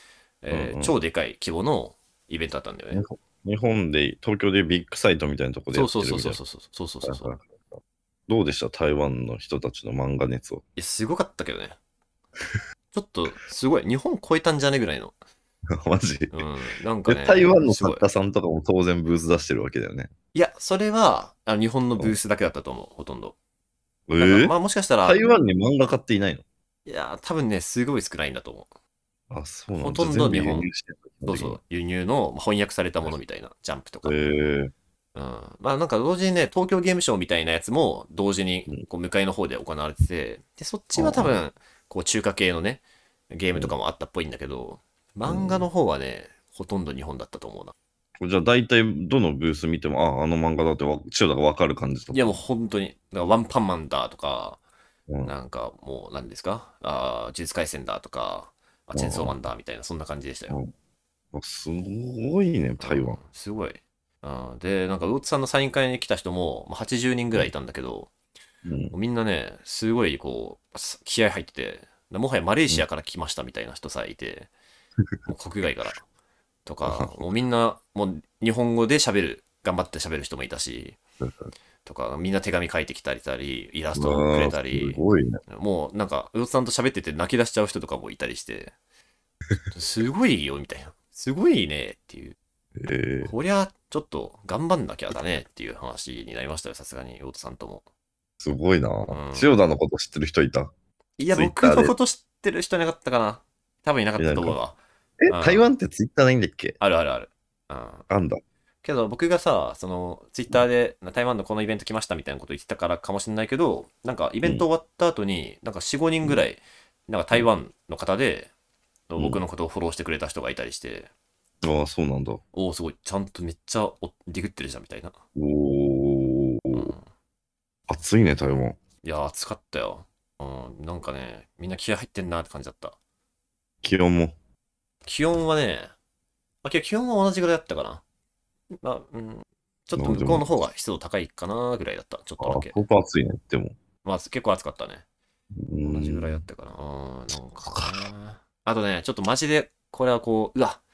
えーうんうん超でかい規模のイベントだったんだよね。ね日本で、東京でビッグサイトみたいなとこでそやうってそうるみたそいうな。そうそうそうそうそうそうはいはいはいどうでした台湾の人たちの漫画熱を。いやすごかったけどねちょっとすごい日本超えたんじゃねぐらいの、 マジ、でうん、なんかね台湾のすごい作家さんとかも当然ブース出してるわけだよね。いやそれはあの日本のブースだけだったと思うほとんどえだからまー、あもしかしたら台湾に漫画買っていないのいや多分ねすごい少ないんだと思あ、そうなんだ。ほとんど日全本部輸入してるうそうそう輸入のまあ翻訳されたものみたいなジャンプとか、えー、うん、まあなんか同時にね東京ゲームショウみたいなやつも同時うんにこう向かいの方で行われててでそっちは多分こう中華系のねゲームとかもあったっぽいんだけど漫画の方はねほとんど日本だったと思うなこれじゃあ大体どのブース見ても、あ、あの漫画だってわ、千代田がわかる感じだいやもう本当に、だからワンパンマンだとか、うんなんかもう何ですか、あー呪術廻戦だとか、あチェンソーマンだみたいな、そんな感じでしたよ。あすごいね、台うん湾。すごい。うんで、なんか、魚津さんのサイン会に来た人も、まあ、80人ぐらいいたんだけど、うんもうみんなね、すごいこう、す気合入ってて、もはやマレーシアから来ましたみたいな人さえいて、もう国外からと か、もうみんな、もう日本語で喋る、頑張って喋る人もいたし、とか、みんな手紙書いてきたりたり、イラストをくれたうわーりす、ごいね。もうなんか、うおつさんと喋ってて泣き出しちゃう人とかもいたりして、すごいよ、みたいな。すごいね、っていう。えー、こりゃ、ちょっと頑張んなきゃだね、っていう話になりましたよ、さすがに、うおつさんとも。すごいな、うん千代田のこと知ってる人いたいや、僕 Twitter でのこと知ってる人いなかったかな。多分いなかったと思うわ。えあー、台湾ってツイッターないんだっけあるあるある。うん。あんだ。けど僕がさ、その、ツイッターで台湾のこのイベント来ましたみたいなこと言ってたからかもしれないけど、なんかイベント終わった後に、なんか4、5人ぐらい、なんか台湾の方で、ん僕のことをフォローしてくれた人がいたりして、ああ、そうなんだ。おお、すごい、ちゃんとめっちゃおディグってるじゃんみたいな。おお、うん、暑いね、台湾。いやー、暑かったよ。うん、なんかね、みんな気合入ってんなって感じだった。気温も。気温はね、あ、けど基本は同じぐらいだったかな。まあ、うん。ちょっと向こうの方が湿度高いかなぐらいだった。ちょっとだあ、け。相当暑いね、でも。まあ、結構暑かったね。うん同じぐらいだったかな。うん、なんかな。あとね、ちょっとマジで、これはこう、うわ、